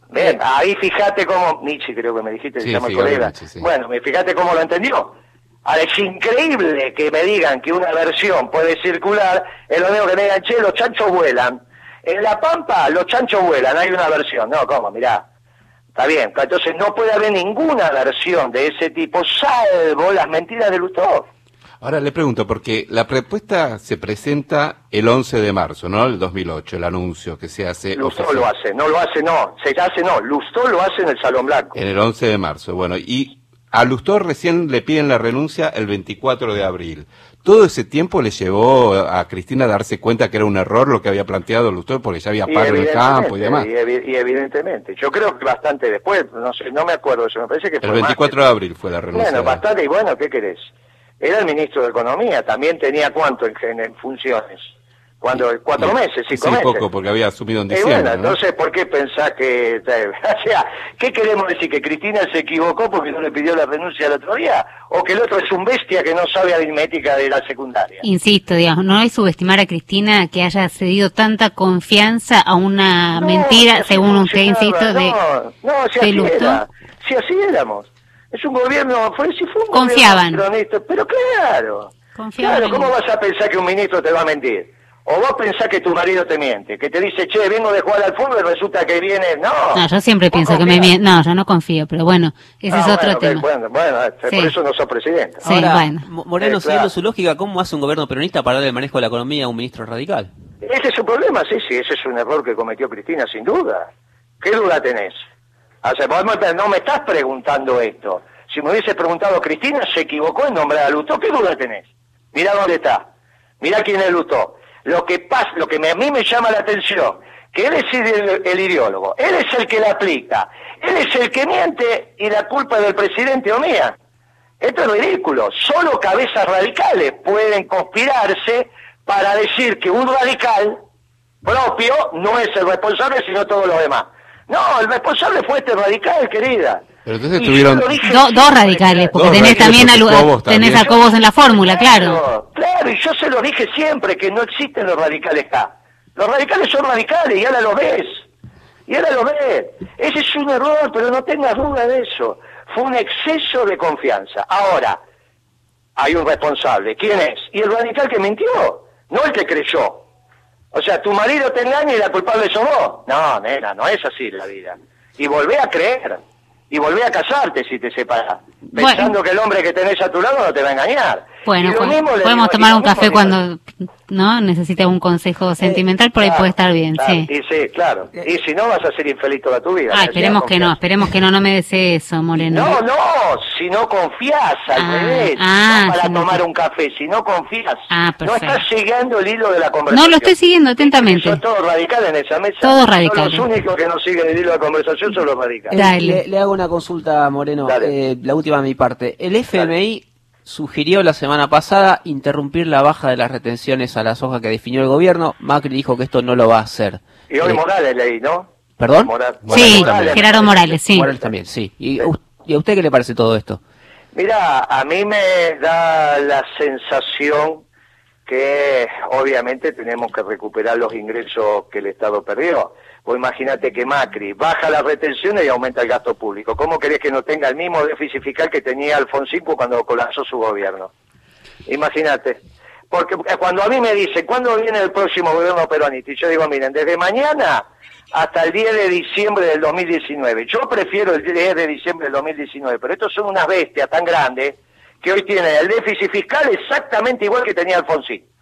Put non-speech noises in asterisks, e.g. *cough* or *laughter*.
Bien, ahí fíjate cómo, Nietzsche creo que me dijiste, se Sí, llama sí, el colega. Nietzsche, sí. Bueno, fíjate cómo lo entendió. Ahora, es increíble que me digan que una versión puede circular, es lo mismo que me digan, che, los chanchos vuelan. En La Pampa, los chanchos vuelan, hay una versión. No, ¿cómo? Mirá, está bien. Entonces no puede haber ninguna versión de ese tipo, salvo las mentiras de Lustó. Ahora le pregunto, porque la propuesta se presenta el 11 de marzo, ¿no? El 2008, el anuncio que se hace Lustó lo hace, no lo hace, no. Se hace, no. Lustó lo hace en el Salón Blanco. En el 11 de marzo, bueno, y a Lustó recién le piden la renuncia el 24 de abril. Todo ese tiempo le llevó a Cristina a darse cuenta que era un error lo que había planteado Lustó, porque ya había paro en el campo y demás. y, evi- y evidentemente. Yo creo que bastante después, no sé, no me acuerdo eso, me parece que fue El más 24 que- de abril fue la renuncia. Bueno, bastante, y bueno, ¿qué querés? Era el ministro de Economía, también tenía cuánto en funciones. Cuando, cuatro Y- meses, cinco sí, meses. poco, porque había asumido en Y diciembre. bueno, ¿no? entonces, ¿por qué pensás que... *laughs* O sea, ¿qué queremos decir? ¿Que Cristina se equivocó porque no le pidió la renuncia el otro día? ¿O que el otro es un bestia que no sabe aritmética de la secundaria? Insisto, digamos, no es subestimar a Cristina que haya cedido tanta confianza a una No, mentira, si según usted, insisto, de... No, no, si de así era. Si así éramos. Es un gobierno, fue, si fue un Confiaban. gobierno peronista, pero claro. Confiaban Claro, ¿cómo vas a pensar que un ministro te va a mentir? O vos pensás que tu marido te miente, que te dice, che, vengo de jugar al fútbol y resulta que viene... No, No, yo siempre pienso que me miente. No, yo no confío, pero bueno, ese Ah, es otro bueno, tema. Bueno, bueno, Sí. por eso no sos presidente. Sí, Ahora, bueno. Mo- Moreno, Eh, siguiendo claro. su lógica, ¿cómo hace un gobierno peronista para darle el manejo de la economía a un ministro radical? Ese es su problema, sí, sí, ese es un error que cometió Cristina, sin duda. ¿Qué duda tenés? O sea, vos no me estás preguntando esto. Si me hubieses preguntado, Cristina se equivocó en nombrar a Lutó, ¿qué duda tenés? Mirá dónde está. Mirá quién es Lutó. Lo que pasa, lo que a mí me llama la atención, que él es el, el ideólogo, él es el que la aplica, él es el que miente y la culpa es del presidente o mía. Esto es ridículo. Solo cabezas radicales pueden conspirarse para decir que un radical propio no es el responsable, sino todos los demás. No, el responsable fue este radical, querida. Pero entonces Y tuvieron- dije Do- dos radicales, porque Dos tenés radicales, también a, tenés también. a Cobos en la fórmula, claro. Claro, claro, y yo se lo dije siempre, que no existen los radicales acá. Los radicales son radicales y ahora lo ves. Y ahora lo ves. Ese es un error, pero no tengas duda de eso. Fue un exceso de confianza. Ahora, hay un responsable. ¿Quién es? Y el radical que mintió, no el que creyó. O sea, tu marido te engaña y la culpable sos vos. No, nena, no es así la vida. Y volvé a creer. Y volvé a casarte si te separás. Bueno. Pensando que el hombre que tenés a tu lado no te va a engañar. Bueno, pues, mismo podemos digo- tomar un café cuando no necesite un consejo sentimental, por ahí Claro, puede estar bien, claro, sí. Y sí, claro. Y si no, vas a ser infeliz toda tu vida. Ah, esperemos que no, esperemos que no, no me desee eso, Moreno. No, no, si no confías, al Ah, revés. ah, no para tomar un café, si no confías. Ah, no perfecto. estás siguiendo el hilo de la conversación. No, lo estoy siguiendo atentamente. Son todos radicales en esa mesa. Todos Son radicales. Los únicos que no siguen el hilo de la conversación son los radicales. Eh, Dale. Le, le hago una consulta, Moreno, Dale. eh, la última de mi parte. El FMI sugirió la semana pasada interrumpir la baja de las retenciones a la soja que definió el gobierno. Macri dijo que esto no lo va a hacer. Y hoy Eh, Morales leí, ¿no? ¿Perdón? Mora- Sí, Morales. Gerardo Morales, sí. Morales también, sí. ¿Y, ¿Y a usted qué le parece todo esto? Mira, a mí me da la sensación que obviamente tenemos que recuperar los ingresos que el Estado perdió. Pues imagínate que Macri baja las retenciones y aumenta el gasto público. ¿Cómo querés que no tenga el mismo déficit fiscal que tenía Alfonsín cuando colapsó su gobierno? Imagínate. Porque eh, cuando a mí me dicen, ¿cuándo viene el próximo gobierno peronista? Y yo digo, miren, desde mañana hasta el 10 de diciembre del 2019. Yo prefiero el 10 de diciembre del 2019, pero estos son unas bestias tan grandes que hoy tienen el déficit fiscal exactamente igual que tenía Alfonsín.